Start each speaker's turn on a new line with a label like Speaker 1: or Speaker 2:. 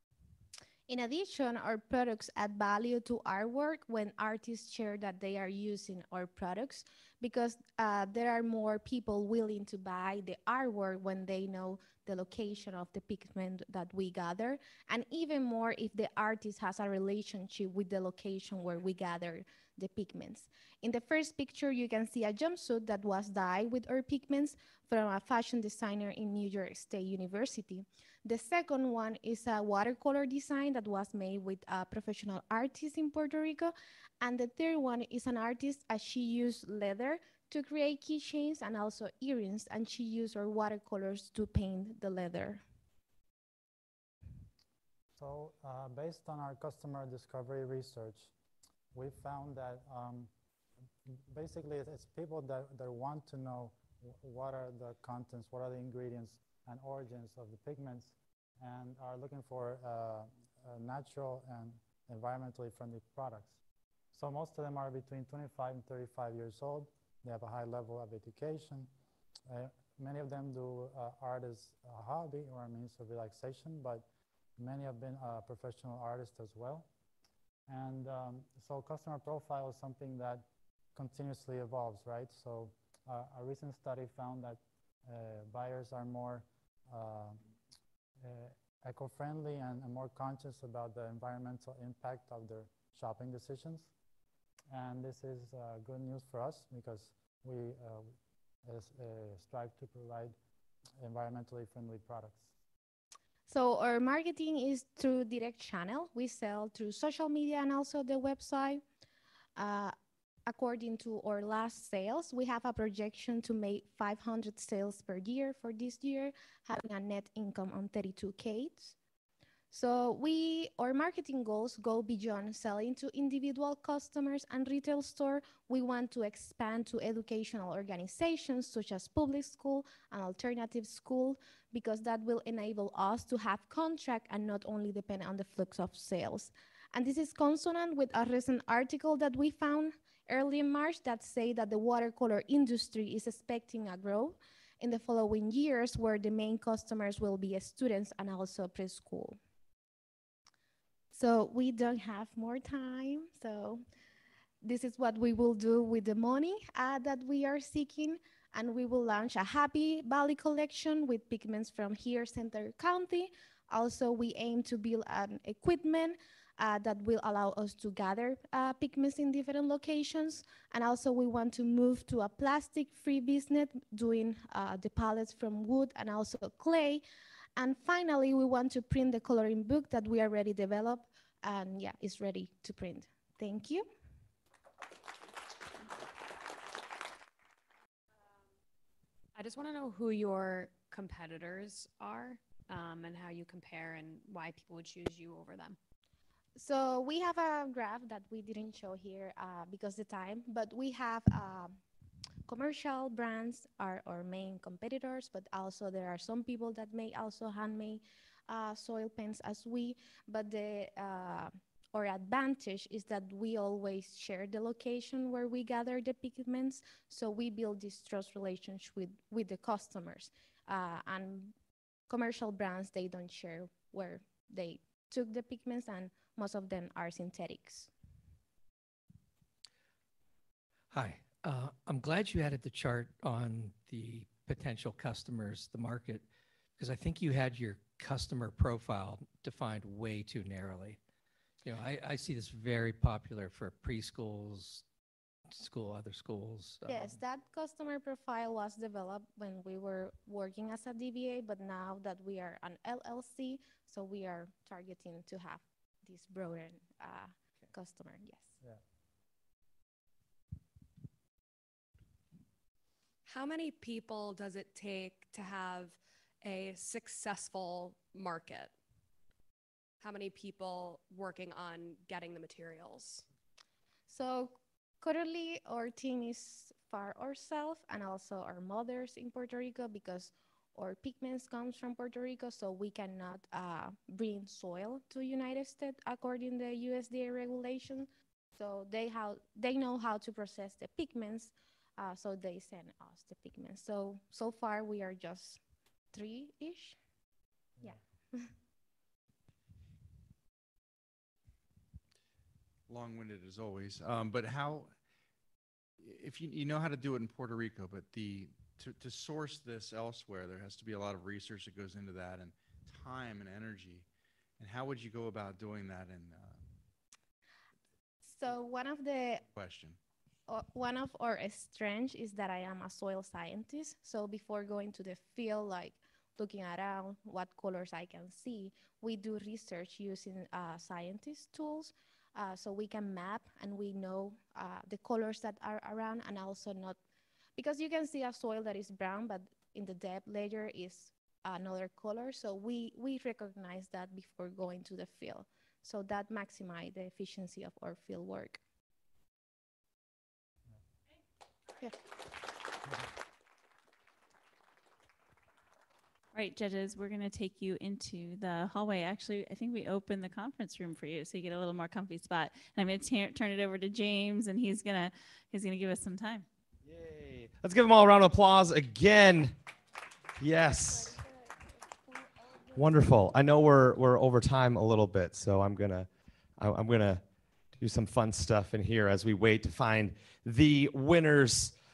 Speaker 1: In addition, our products add value to our work when artists share that they are using our products because uh, there are more people willing to buy the artwork when they know the location of the pigment that we gather, and even more if the artist has a relationship with the location where we gather the pigments. In the first picture, you can see a jumpsuit that was dyed with our pigments from a fashion designer in New York State University. The second one is a watercolor design that was made with a professional artist in Puerto Rico. And the third one is an artist as she used leather to create keychains and also earrings, and she used her watercolors to paint the leather.
Speaker 2: So uh, based on our customer discovery research, we found that um, basically it's people that, that want to know what are the contents, what are the ingredients and origins of the pigments, and are looking for uh, uh, natural and environmentally friendly products. So most of them are between 25 and 35 years old. They have a high level of education. Uh, many of them do uh, art as a hobby or a means of relaxation, but many have been uh, professional artists as well. And um, so customer profile is something that continuously evolves, right? So uh, a recent study found that uh, buyers are more uh, uh, eco-friendly and, and more conscious about the environmental impact of their shopping decisions. And this is uh, good news for us because we strive to provide environmentally friendly products.
Speaker 1: So our marketing is through direct channel. We sell through social media and also the website. Uh, according to our last sales, we have a projection to make 500 sales per year for this year, having a net income on 32k. So we our marketing goals go beyond selling to individual customers and retail store. We want to expand to educational organizations such as public school and alternative school because that will enable us to have contract and not only depend on the flux of sales. And this is consonant with a recent article that we found early in March that say that the watercolor industry is expecting a growth in the following years where the main customers will be students and also preschool. So we don't have more time. So this is what we will do with the money uh, that we are seeking. And we will launch a Happy Valley collection with pigments from here, Centre County. Also, we aim to build an equipment uh, that will allow us to gather uh, pigments in different locations. And also we want to move to a plastic-free business doing uh, the pallets from wood and also clay. And finally, we want to print the coloring book that we already developed and yeah, it's ready to print. Thank you.
Speaker 3: I just want to know who your competitors are um, and how you compare and why people would choose you over them.
Speaker 1: So we have a graph that we didn't show here uh, because the time, but we have uh, commercial brands are our main competitors, but also there are some people that may also handmade uh, soil paints as we, but the uh, our advantage is that we always share the location where we gather the pigments, so we build this trust relationship with, with the customers. Uh, and commercial brands, they don't share where they took the pigments, and most of them are synthetics.
Speaker 4: Hi, I'm glad you added the chart on the potential customers, the market, because I think you had your customer profile defined way too narrowly. You know, I, I see this very popular for preschools, school, other schools. um,
Speaker 1: Yes, that customer profile was developed when we were working as a DBA, but now that we are an LLC, so we are targeting to have this broader uh, customer. Yes.
Speaker 2: Yeah.
Speaker 5: How many people does it take to have a successful market? How many people working on getting the materials?
Speaker 1: So currently our team is for ourselves and also our mothers in Puerto Rico because our pigments comes from Puerto Rico, so we cannot uh, bring soil to United States according to USDA regulation. So they how they know how to process the pigments, uh, so they send us the pigments. So so far we are just three ish. Yeah.
Speaker 6: long-winded as always. Um, but how, if you, you know how to do it in Puerto Rico, but the to, to source this elsewhere, there has to be a lot of research that goes into that and time and energy. And how would you go about doing that? In uh,
Speaker 1: So one of the
Speaker 6: question.
Speaker 1: One of our strengths is that I am a soil scientist. So before going to the field, like looking around what colors I can see, we do research using uh, scientist tools. Uh, so we can map and we know uh, the colors that are around and also not because you can see a soil that is brown, but in the depth layer is another color. So we, we recognize that before going to the field. So that maximize the efficiency of our field work.
Speaker 7: All right, judges, we're going to take you into the hallway. Actually, I think we opened the conference room for you so you get a little more comfy spot. And I'm going to turn it over to James and he's going to he's going to give us some time. Yay!
Speaker 8: Let's give them all a round of applause again. Yes. Wonderful. I know we're we're over time a little bit, so I'm gonna I- I'm gonna do some fun stuff in here as we wait to find the winners.